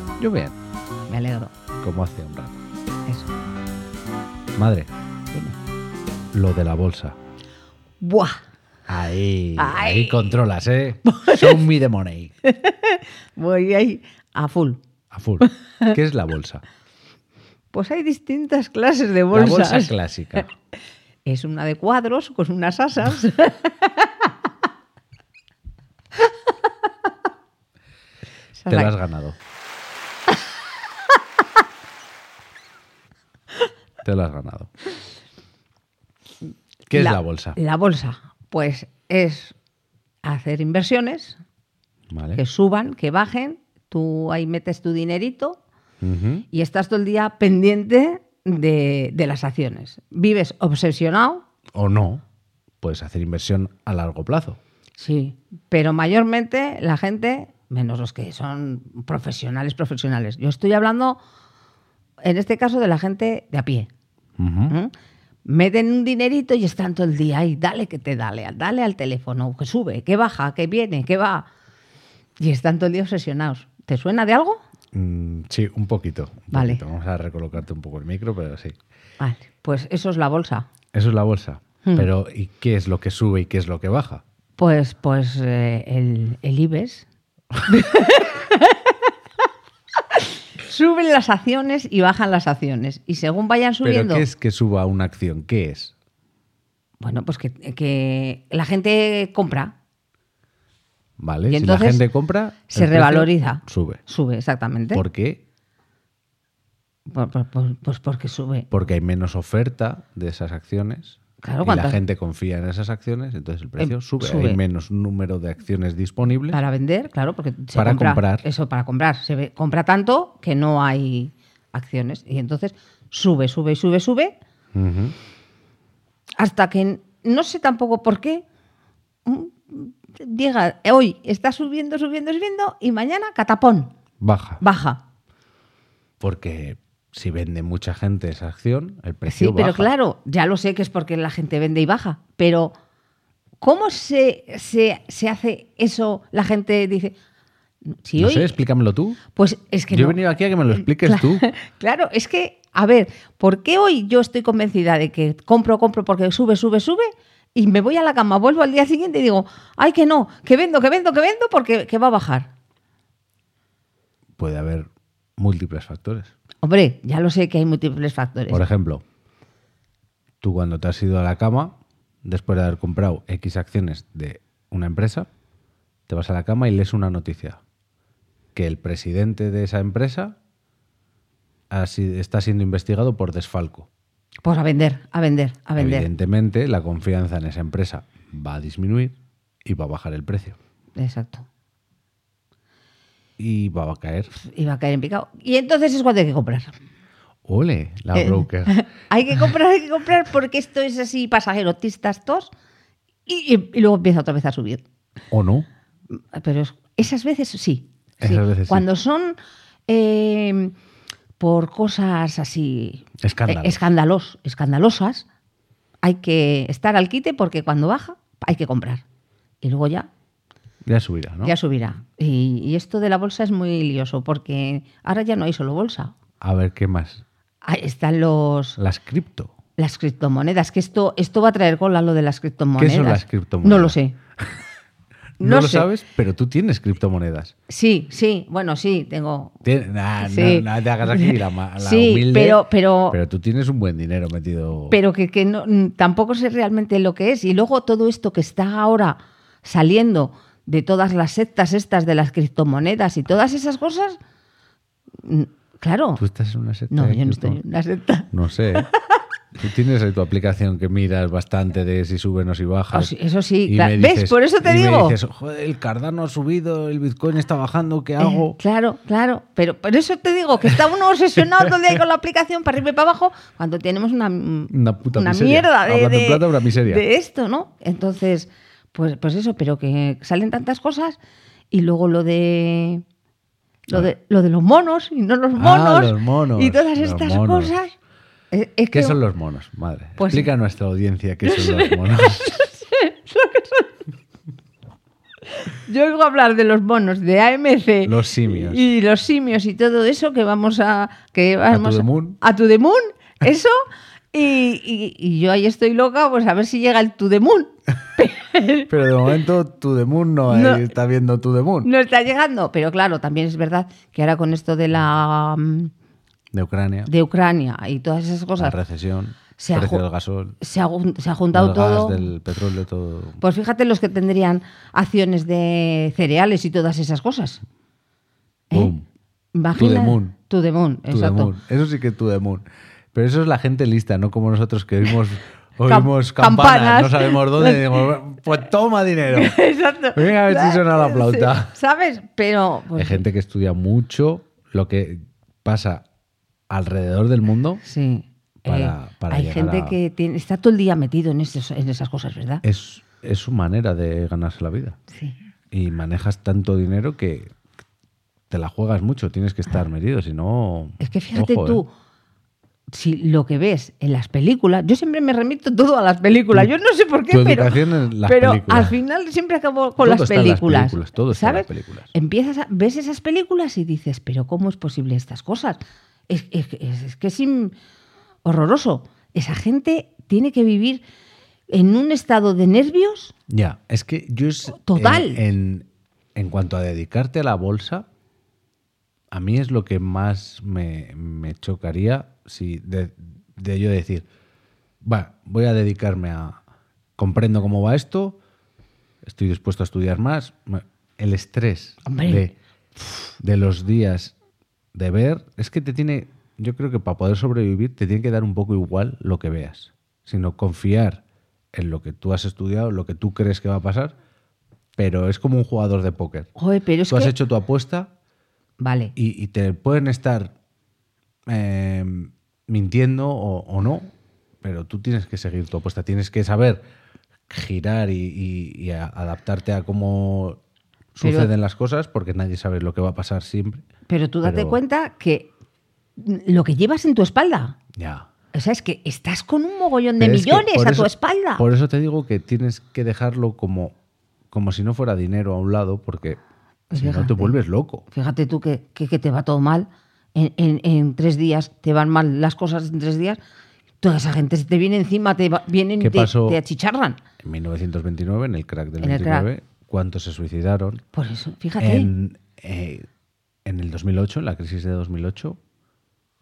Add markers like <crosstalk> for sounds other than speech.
Yo bien, Me alegro. como hace un rato. Eso. Madre, Dime. lo de la bolsa. Buah. Ahí, Ay. ahí controlas, <laughs> ¿eh? Show me the money. Voy ahí a full. A <laughs> full. ¿Qué es la bolsa? Pues hay distintas clases de La bolsas. bolsa <laughs> clásica. Es una de cuadros con <laughs> unas asas. Esa Te la es la- has <laughs> ganado. Te lo has ganado. ¿Qué es la bolsa? La eh, bolsa, pues es hacer inversiones que Vale. suban, que bajen. Tú ahí metes tu dinerito Ujú. y estás todo el día pendiente de, de las acciones. Vives obsesionado, O no, puedes hacer inversión a largo plazo. sí, pero mayormente la gente, menos los que son profesionales, profesionales. Yo estoy hablando, en este caso, de la gente de a pie. Ujú. ¿Mm? Meten un dinerito y están todo el día ahí, dale que te dale, dale al teléfono, que sube, que baja, que viene, que va. Y están todo el día obsesionados. ¿Te suena de algo? Mm, sí, un poquito. un Vale. poquito. Vamos a recolocarte un poco el micro, pero sí. Vale, pues eso es la bolsa. Eso es la bolsa. Hmm. Pero ¿y qué es lo que sube y qué es lo que baja? Pues, pues eh, el, el IBEX. <laughs> Suben las acciones y bajan las acciones. Y según vayan ¿Pero subiendo, qué es que suba una acción? ¿Qué es? bueno, pues que, que la gente compra, ¿Vale? Y si entonces la gente compra, el se precio revaloriza. Sube. Sube, exactamente. ¿Por qué? Por- por- por- pues porque sube. Porque hay menos oferta de esas acciones. Claro, y cuantas- la gente confía en esas acciones, entonces el precio Em, sube. sube. Hay menos número de acciones disponibles. Para vender, claro, porque se Para compra- comprar. Eso, para comprar. Se ve- compra tanto que no hay acciones. Y entonces sube, sube, sube, sube, Ujú. hasta que n- no sé tampoco por qué. mm, Llega, eh, hoy está subiendo, subiendo, subiendo, y mañana catapón, Baja. baja. Porque si vende mucha gente esa acción, el Sí, precio pero baja. claro, ya lo sé que es porque la gente vende y baja, pero ¿cómo se, se, se hace eso? La gente dice, si No hoy, sé, explícamelo tú. pues es que yo no. he venido aquí a que me lo expliques <laughs> tú. Claro, es que, a ver, ¿por qué hoy yo estoy convencida de que compro, compro porque sube, sube, sube? Y me voy a la cama, vuelvo al día siguiente y digo, ay, que no, que vendo, que vendo, que vendo porque que va a bajar. Puede haber múltiples factores. Hombre, ya lo sé que hay múltiples factores. Por ejemplo, tú cuando te has ido a la cama, después de haber comprado X acciones de una empresa, te vas a la cama y lees una noticia. Que el presidente de esa empresa ha si- está siendo investigado por desfalco. Pues a vender, a vender, a vender. Evidentemente, la confianza en esa empresa va a disminuir y va a bajar el precio. Exacto. Y va a caer. Y va a caer en picado. Y entonces es cuando hay que comprar. Ole, la Eh, broker. <laughs> hay que comprar, hay que comprar porque esto es así pasajero, tistas, tos, y, y- y luego empieza otra vez a subir. ¿O no? Pero es- esas veces sí. Esas sí. veces sí. Cuando son eh, por cosas así Escándalos. eh, escandalos- escandalosas, hay que estar al quite porque cuando baja hay que comprar. Y luego ya, Ya subirá, ¿no? ya subirá. Y, y esto de la bolsa es muy lioso porque ahora ya no hay solo bolsa. A ver, ¿qué más? Ah, Están los Las cripto. las criptomonedas, que esto, esto va a traer cola lo de las criptomonedas. las criptomonedas? No <laughs> lo sé. No, lo sé. sabes, pero tú tienes criptomonedas. Sí, sí, bueno, sí, tengo Tien- nah, Sí. no, no te hagas aquí la, ma- la Sí, humilde, pero- pero- pero tú tienes un buen dinero metido. pero que, que no, mm, tampoco sé realmente lo que es. Y luego todo esto que está ahora saliendo de todas las sectas estas de las criptomonedas y todas esas cosas, mm, claro. tú estás en una secta. No, de yo no cripto- estoy en una secta. No sé. Tú tienes ahí tu aplicación que miras bastante de si suben o si bajan. Ah, sí, eso sí, Y claro. me ¿Ves? dices- Por eso te y me digo. dices, "Joder, el Cardano ha subido, el Bitcoin está bajando, ¿qué Eh, hago? claro, claro. Pero por eso te digo que está <laughs> uno obsesionado todo el día con la aplicación para arriba y para abajo cuando tenemos una, Una puta una miseria. mierda de, Hablando en de- plata, una miseria. de esto, ¿no? Entonces, pues, pues eso, pero que salen tantas cosas y luego lo de. Lo de, lo de los monos y no los monos, Ah. los monos, y todas los estas monos. cosas. Es, es ¿Qué que son los monos? Madre, este Pues- <laughs> explica a nuestra audiencia qué son los monos. Yo oigo hablar de los bonos de AMC Los simios. y los simios y todo eso que vamos a que to vamos the moon. a to the moon, eso y, y- y yo ahí estoy loca, pues a ver si llega el to the moon. Pero de momento, To The Moon no, ahí No. está viendo To The Moon. No está llegando, pero claro, también es verdad que ahora con esto de la mm, De Ucrania, de Ucrania y todas esas la cosas recesión, Se ha precio ju- del gasol, se ha, jun- se ha del juntado todo. gas, del petróleo, todo. Pues fíjate los que tendrían acciones de cereales y todas esas cosas. ¿Eh? Boom. Imagina, To the moon. To the moon, To the exacto. moon. Eso sí que es To The Moon. Pero eso es la gente lista, no como nosotros que oímos, <laughs> Cam- oímos campanas, campanas. no sabemos <laughs> dónde, y decimos, pues toma dinero. <laughs> Exacto. Pues Venga, a ver si suena la Sí, flauta. ¿Sabes? Pero. pues, Hay gente que estudia mucho lo que pasa alrededor del mundo. Sí. para- Eh, para hay llegar gente a- Eh, que tiene- está todo el día metido en, esos- en esas cosas, ¿verdad? Es, es su manera de ganarse la vida. Sí. Y manejas tanto dinero que te la juegas mucho, tienes que estar metido, si no... Es que fíjate ojo, ¿eh? tú. Si lo que ves en las películas, yo siempre me remito todo a las películas. Tu- Yo no sé por qué, tu pero, educación es las pero películas. al final siempre acabo Todo con las está en las películas. películas, todo está en las ¿sabes? películas. Empiezas a- ves esas películas y dices, pero ¿cómo es posible estas cosas? Es, es- es- es que es im- horroroso. Esa gente tiene que vivir en un estado de nervios. Ya, es que yo es... Oh, Total. En, en- en cuanto a dedicarte a la bolsa, a mí es lo que más me, me chocaría si de, de yo decir, va, voy a dedicarme a... Comprendo cómo va esto, estoy dispuesto a estudiar más. Me- El estrés Hombre. de, de los días de ver, es que te tiene, yo creo que para poder sobrevivir te tiene que dar un poco igual lo que veas, sino confiar en lo que tú has estudiado, lo que tú crees que va a pasar, pero es como un jugador de póker. Joder, pero es tú has que... hecho tu apuesta Vale. y, y te pueden estar eh, mintiendo o, o no, pero tú tienes que seguir tu apuesta, tienes que saber girar y, y- y a- adaptarte a cómo Pero- suceden las cosas, porque nadie sabe lo que va a pasar siempre. Pero tú date pero- cuenta que lo que llevas en tu espalda. Ya. O sea, es que estás con un mogollón de Pero es que millones por a eso- tu espalda. Por eso te digo que tienes que dejarlo como, como si no fuera dinero a un lado, porque si no Fíjate. te vuelves loco. Fíjate tú que, que- que te va todo mal en, en- en tres días, te van mal las cosas en tres días, toda esa gente se te viene encima, te va- vienen y ¿Qué te, pasó? te achicharran. En 1929, en el crack del En el crack. 29, ¿cuántos se suicidaron? Por eso, fíjate. En, eh, en el 2008, en la crisis de 2008,